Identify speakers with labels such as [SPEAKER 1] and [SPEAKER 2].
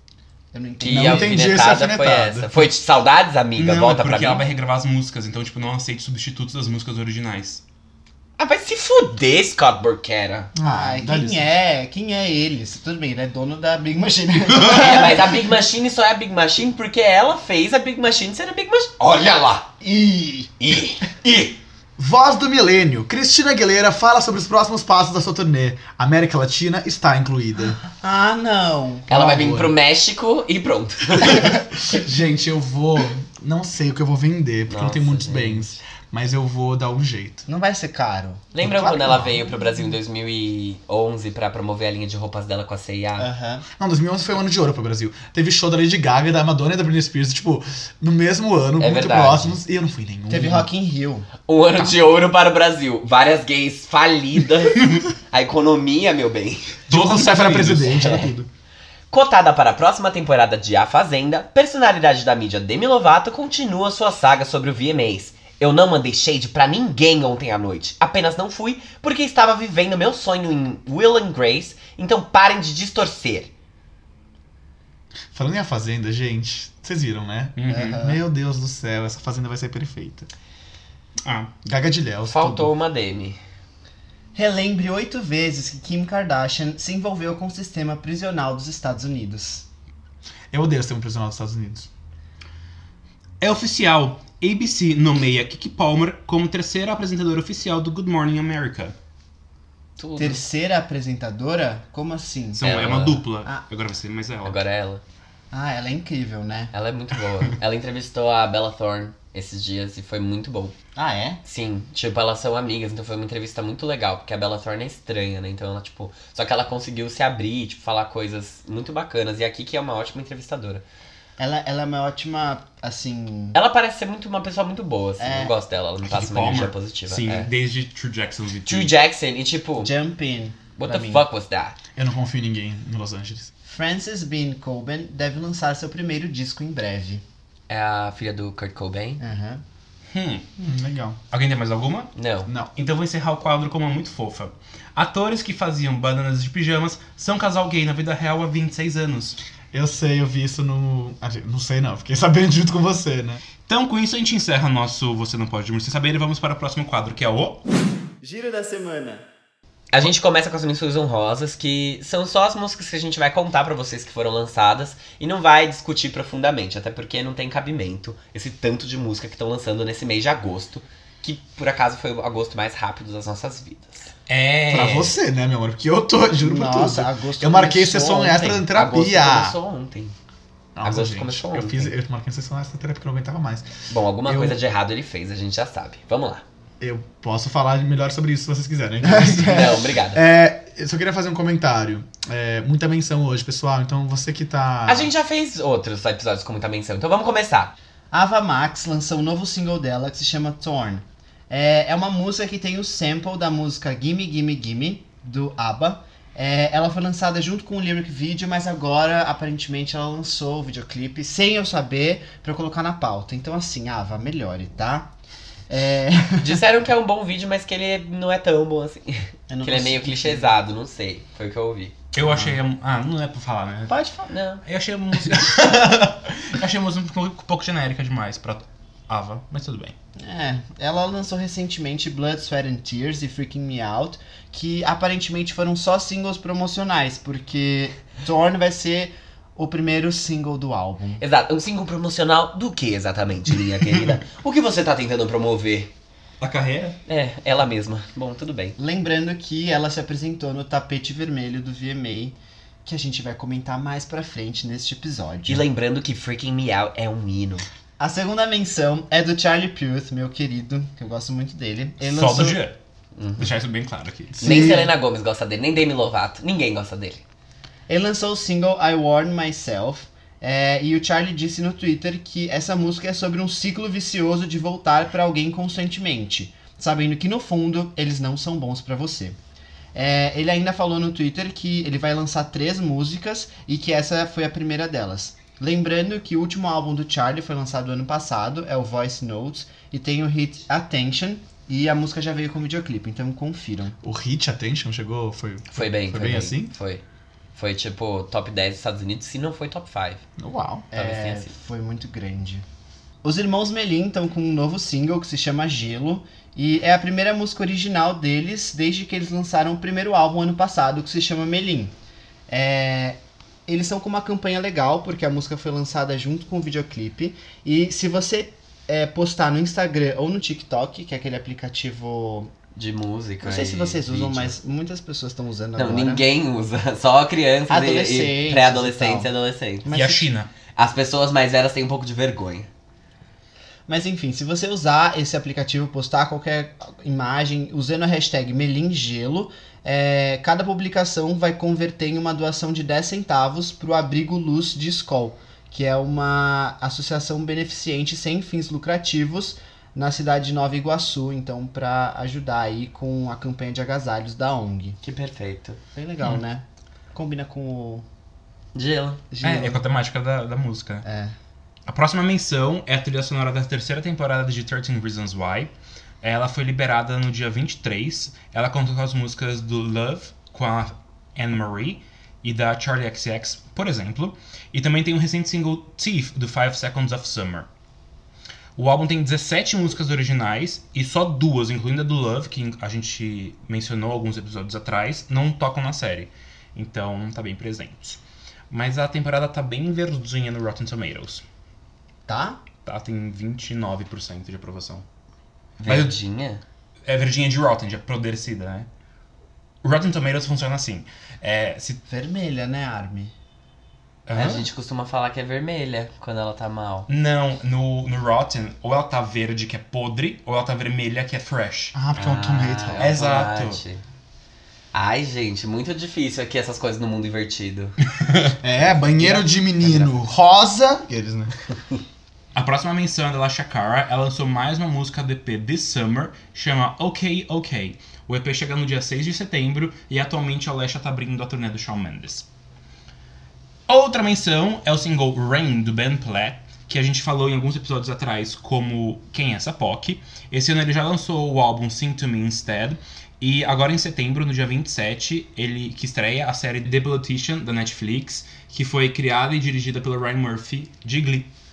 [SPEAKER 1] Eu não
[SPEAKER 2] Que
[SPEAKER 1] entendi.
[SPEAKER 3] Não
[SPEAKER 2] a
[SPEAKER 3] entendi essa
[SPEAKER 2] alfinetada foi
[SPEAKER 3] alfinetada.
[SPEAKER 2] essa. Foi de saudades, amiga?
[SPEAKER 4] não,
[SPEAKER 2] Volta
[SPEAKER 4] é
[SPEAKER 2] pra
[SPEAKER 4] porque
[SPEAKER 2] mim.
[SPEAKER 4] ela vai regravar as músicas, então, tipo, não aceite substitutos das músicas originais.
[SPEAKER 2] Ah, vai se fuder, Scott Burkera.
[SPEAKER 1] Ai,
[SPEAKER 3] Ah, dá
[SPEAKER 1] quem
[SPEAKER 3] licença.
[SPEAKER 1] é? Quem é ele? Se- Tudo bem, ele é dono da Big Machine.
[SPEAKER 2] É, mas a Big Machine só é a Big Machine porque ela fez a Big Machine ser a Big Machine. Olha lá!
[SPEAKER 3] Ih.
[SPEAKER 2] Ih! Ih!
[SPEAKER 3] Voz do Milênio. Cristina Aguilera fala sobre os próximos passos da sua turnê. América Latina está incluída.
[SPEAKER 1] ah, não.
[SPEAKER 2] Ela
[SPEAKER 3] Por
[SPEAKER 2] vai vir
[SPEAKER 3] favor.
[SPEAKER 2] pro México e pronto.
[SPEAKER 3] Gente, eu vou. Não sei o que eu vou vender, porque eu não tenho
[SPEAKER 2] Nossa,
[SPEAKER 3] muitos
[SPEAKER 2] gente.
[SPEAKER 3] bens. Mas eu vou dar um jeito.
[SPEAKER 1] Não vai ser caro.
[SPEAKER 2] Lembram
[SPEAKER 3] Claro
[SPEAKER 2] quando
[SPEAKER 3] que
[SPEAKER 2] ela
[SPEAKER 3] não.
[SPEAKER 2] veio pro Brasil em 2011 pra promover a linha de roupas dela com a C&A?
[SPEAKER 1] Aham.
[SPEAKER 3] Não, 2011 foi um ano de ouro pro Brasil. Teve show da Lady Gaga, da Madonna e da Britney Spears, tipo, no mesmo ano,
[SPEAKER 2] É
[SPEAKER 3] muito
[SPEAKER 2] verdade.
[SPEAKER 3] próximos. E eu não fui em nenhum.
[SPEAKER 1] Teve Rock in Rio.
[SPEAKER 2] Um ano de ouro para o Brasil. Várias gays falidas. a economia, meu bem.
[SPEAKER 3] Todo
[SPEAKER 4] Todos
[SPEAKER 3] mundo era
[SPEAKER 4] unidos.
[SPEAKER 3] presidente, era
[SPEAKER 2] É.
[SPEAKER 3] tudo.
[SPEAKER 2] Cotada para a próxima temporada de A Fazenda, personalidade da mídia Demi Lovato continua sua saga sobre o VMAs. Eu não mandei shade pra ninguém ontem à noite. Apenas não fui porque estava vivendo meu sonho em Will and Grace, então parem de distorcer.
[SPEAKER 3] Falando em A Fazenda, gente, vocês viram, né?
[SPEAKER 4] Uhum.
[SPEAKER 1] Aham.
[SPEAKER 3] Meu Deus do céu, essa Fazenda vai ser perfeita.
[SPEAKER 4] Ah,
[SPEAKER 3] Gaga de Léo.
[SPEAKER 2] Faltou uma Demi.
[SPEAKER 1] Relembre oito vezes que Kim Kardashian se envolveu com o sistema prisional dos Estados Unidos.
[SPEAKER 3] Eu odeio ser um prisional dos Estados Unidos.
[SPEAKER 4] é oficial. ABC nomeia Kiki Palmer como terceira apresentadora oficial do Good Morning America.
[SPEAKER 2] Tudo.
[SPEAKER 1] Terceira apresentadora? Como assim?
[SPEAKER 4] São, É uma
[SPEAKER 2] Ela-
[SPEAKER 4] dupla.
[SPEAKER 1] Ah.
[SPEAKER 4] Agora vai ser mais ela.
[SPEAKER 2] Agora é ela.
[SPEAKER 1] Ah, ela é incrível, né?
[SPEAKER 2] Ela é muito boa. ela entrevistou a Bella Thorne esses dias e foi muito bom.
[SPEAKER 1] Ah, é?
[SPEAKER 2] Sim, tipo, elas são amigas, então foi uma entrevista muito legal, porque a Bella Thorne é estranha, né? Então ela, tipo. Só que ela conseguiu se abrir, tipo, falar coisas muito bacanas. E aqui que é uma ótima entrevistadora.
[SPEAKER 1] Ela, ela é uma ótima, assim.
[SPEAKER 2] Ela parece ser muito uma pessoa muito boa, assim.
[SPEAKER 1] É.
[SPEAKER 2] Eu gosto dela, ela me
[SPEAKER 4] Kiki
[SPEAKER 2] passa uma
[SPEAKER 4] Palmer?
[SPEAKER 2] energia positiva.
[SPEAKER 4] Sim,
[SPEAKER 2] É.
[SPEAKER 4] desde True Jackson VT.
[SPEAKER 2] True Jackson, e tipo,
[SPEAKER 1] Jumping.
[SPEAKER 2] what
[SPEAKER 1] pra
[SPEAKER 2] the
[SPEAKER 1] mim.
[SPEAKER 2] fuck was that?
[SPEAKER 3] Eu não confio em ninguém em Los Angeles.
[SPEAKER 1] Frances Bean Coben deve lançar seu primeiro disco em breve.
[SPEAKER 2] É a filha do Kurt Cobain?
[SPEAKER 1] Aham.
[SPEAKER 4] Hum.
[SPEAKER 3] Hum, legal.
[SPEAKER 4] Alguém tem mais alguma?
[SPEAKER 2] Não.
[SPEAKER 3] Não.
[SPEAKER 4] Então vou encerrar o quadro com uma muito fofa. Atores que faziam bananas de pijamas são casal gay na vida real há 26 anos.
[SPEAKER 3] Eu sei, eu vi isso no. Ah, gente, Não sei não, fiquei sabendo junto com você, né?
[SPEAKER 4] Então com isso a gente encerra nosso Você Não Pode Dormir Sem Saber e vamos para o próximo quadro, que é o...
[SPEAKER 5] Giro da semana.
[SPEAKER 2] A gente começa com as menções honrosas, que são só as músicas que a gente vai contar pra vocês que foram lançadas e não vai discutir profundamente, até porque não tem cabimento esse tanto de música que estão lançando nesse mês de agosto, que por acaso foi o agosto mais rápido das nossas vidas.
[SPEAKER 4] É.
[SPEAKER 3] Pra você, né, meu amor? Porque eu tô, juro por tudo.
[SPEAKER 1] Nossa, agosto
[SPEAKER 3] Eu marquei
[SPEAKER 1] começou
[SPEAKER 3] sessão
[SPEAKER 1] ontem.
[SPEAKER 3] extra na
[SPEAKER 2] Agosto
[SPEAKER 3] terapia.
[SPEAKER 2] começou ontem.
[SPEAKER 3] Nossa,
[SPEAKER 2] agosto
[SPEAKER 3] gente,
[SPEAKER 2] começou
[SPEAKER 3] Eu,
[SPEAKER 2] ontem.
[SPEAKER 3] fiz, eu marquei sessão extra na terapia porque eu não aguentava mais.
[SPEAKER 2] Bom, alguma
[SPEAKER 3] Eu-
[SPEAKER 2] coisa de errado ele fez, a gente já sabe. Vamos lá.
[SPEAKER 3] Eu posso falar melhor sobre isso se vocês quiserem. né?
[SPEAKER 2] Não, obrigada.
[SPEAKER 3] É, eu só queria fazer um comentário. É, muita menção hoje, pessoal. Então você que tá.
[SPEAKER 2] A gente já fez outros episódios com muita menção, então vamos começar.
[SPEAKER 1] Ava Max lançou um novo single dela que se chama Torn. É, é uma música que tem o sample da música Gimme Gimme Gimme, do ABBA. É, ela foi lançada junto com o lyric video, mas agora aparentemente ela lançou o videoclipe sem eu saber pra eu colocar na pauta. Então assim, Ava, melhore, tá? É,
[SPEAKER 2] Disseram que é um bom vídeo, mas que ele não é tão bom assim.
[SPEAKER 1] eu não
[SPEAKER 2] que ele é meio
[SPEAKER 1] consigo.
[SPEAKER 2] clichêsado, não sei. Foi o que eu ouvi.
[SPEAKER 4] Eu achei. a- Ah, não é pra falar, né?
[SPEAKER 1] Pode falar.
[SPEAKER 2] Não.
[SPEAKER 4] Eu achei a música. eu achei a música um pouco- um pouco genérica demais pra Ava, mas tudo bem.
[SPEAKER 1] É, ela lançou recentemente Blood, Sweat and Tears e Freaking Me Out, que aparentemente foram só singles promocionais, porque Torn vai ser o primeiro single do álbum.
[SPEAKER 2] Exato. Um single promocional do que exatamente, minha querida? O que você tá tentando promover?
[SPEAKER 4] A carreira?
[SPEAKER 2] É, ela mesma. Bom, tudo bem.
[SPEAKER 1] Lembrando que ela se apresentou no tapete vermelho do VMA, que a gente vai comentar mais pra frente neste
[SPEAKER 2] E
[SPEAKER 1] episódio.
[SPEAKER 2] lembrando que Freaking Me Out é um hino.
[SPEAKER 1] A segunda menção é do Charlie Puth, meu querido, que eu gosto muito dele. Ele
[SPEAKER 4] Só
[SPEAKER 1] lançou-
[SPEAKER 4] do Jean.
[SPEAKER 2] Uhum.
[SPEAKER 4] Deixar isso bem claro aqui.
[SPEAKER 3] Sim.
[SPEAKER 2] Nem Selena Gomes gosta dele, nem Demi Lovato. Ninguém gosta dele.
[SPEAKER 1] Ele lançou o single I Warn Myself. é, e o Charlie disse no Twitter que essa música é sobre um ciclo vicioso de voltar pra alguém constantemente, sabendo que no fundo eles não são bons pra você. É, ele ainda falou no Twitter que ele vai lançar três músicas e que essa foi a primeira delas. Lembrando que o último álbum do Charlie foi lançado ano passado, é o Voice Notes, e tem o hit Attention, e a música já veio com videoclipe, então confiram.
[SPEAKER 3] O Hit Attention chegou. Foi,
[SPEAKER 2] Foi bem,
[SPEAKER 3] Foi bem assim?
[SPEAKER 2] Foi. Foi tipo top 10 dos Estados Unidos, se não foi top 5.
[SPEAKER 3] Uau.
[SPEAKER 2] Talvez tenha
[SPEAKER 1] É,
[SPEAKER 2] sido.
[SPEAKER 1] foi muito grande. Os irmãos Melim estão com um novo single que se chama Gelo e é a primeira música original deles desde que eles lançaram o primeiro álbum ano passado que se chama Melim. É, eles estão com uma campanha legal porque a música foi lançada junto com o videoclipe e se você é, postar no Instagram ou no TikTok, que é aquele aplicativo,
[SPEAKER 2] De música.
[SPEAKER 1] não sei se
[SPEAKER 2] e
[SPEAKER 1] vocês usam,
[SPEAKER 2] vídeo.
[SPEAKER 1] mas muitas pessoas estão usando
[SPEAKER 2] Não,
[SPEAKER 1] agora.
[SPEAKER 2] ninguém usa. Só crianças e- e,
[SPEAKER 1] Adolescentes
[SPEAKER 2] pré-adolescentes e
[SPEAKER 1] e
[SPEAKER 2] adolescentes.
[SPEAKER 1] Mas
[SPEAKER 4] e a
[SPEAKER 1] se-
[SPEAKER 4] China?
[SPEAKER 2] As pessoas mais velhas têm um pouco de vergonha.
[SPEAKER 1] Mas enfim, se você usar esse aplicativo, postar qualquer imagem usando a hashtag Melingelo, é, cada publicação vai converter em uma doação de 10 centavos para o Abrigo Luz de Skol, que é uma associação beneficente sem fins lucrativos na cidade de Nova Iguaçu, então para ajudar aí com a campanha de agasalhos da ONG.
[SPEAKER 2] Que perfeito.
[SPEAKER 1] Bem legal, né? Combina com o
[SPEAKER 2] Gelo.
[SPEAKER 4] Hum. É, é
[SPEAKER 1] gelo.
[SPEAKER 4] com a temática da, da música. né?
[SPEAKER 1] É.
[SPEAKER 4] A próxima menção é a trilha sonora da terceira temporada de 13 Reasons Why. Ela foi liberada no dia 23. Ela conta com as músicas do Love, com a Anne-Marie, e da Charlie XX, por exemplo. E também tem o recente single Thief, do Five Seconds of Summer. O álbum tem 17 músicas originais e só duas, incluindo a do Love, que a gente mencionou alguns episódios atrás, não tocam na série. Então tá bem presente. Mas a temporada tá bem verdinha no Rotten Tomatoes.
[SPEAKER 1] Tá?
[SPEAKER 4] Tá, tem 29% de aprovação. Mas eu-
[SPEAKER 2] Verdinha?
[SPEAKER 4] É verdinha de Rotten, de apodrecida, né? O Rotten Tomatoes funciona assim. É, se...
[SPEAKER 1] Vermelha, né, Armin?
[SPEAKER 2] A
[SPEAKER 4] Hã?
[SPEAKER 2] gente costuma falar que é vermelha quando ela tá mal.
[SPEAKER 4] Não, no, no Rotten, ou ela tá verde, que é podre, ou ela tá vermelha, que é fresh.
[SPEAKER 3] Ah, porque é um tomato.
[SPEAKER 2] é um
[SPEAKER 4] Exato.
[SPEAKER 2] tomate. Ai, gente, muito difícil aqui essas coisas no mundo invertido.
[SPEAKER 3] É, banheiro de menino rosa. Eles, né?
[SPEAKER 4] A próxima menção é da La Shakara. Ela lançou mais uma música do EP This Summer, chama OK OK. O EP chega no dia 6 de setembro e atualmente a Lesha tá abrindo a turnê do Shawn Mendes. Outra menção é o single Rain, do Ben Platt, que a gente falou em alguns episódios atrás como Quem é essa POC. Esse ano ele já lançou o álbum Sing To Me Instead, e agora em setembro, no dia 27, ele que estreia a série The Politician, da Netflix, que foi criada e dirigida pelo Ryan Murphy, de Glee.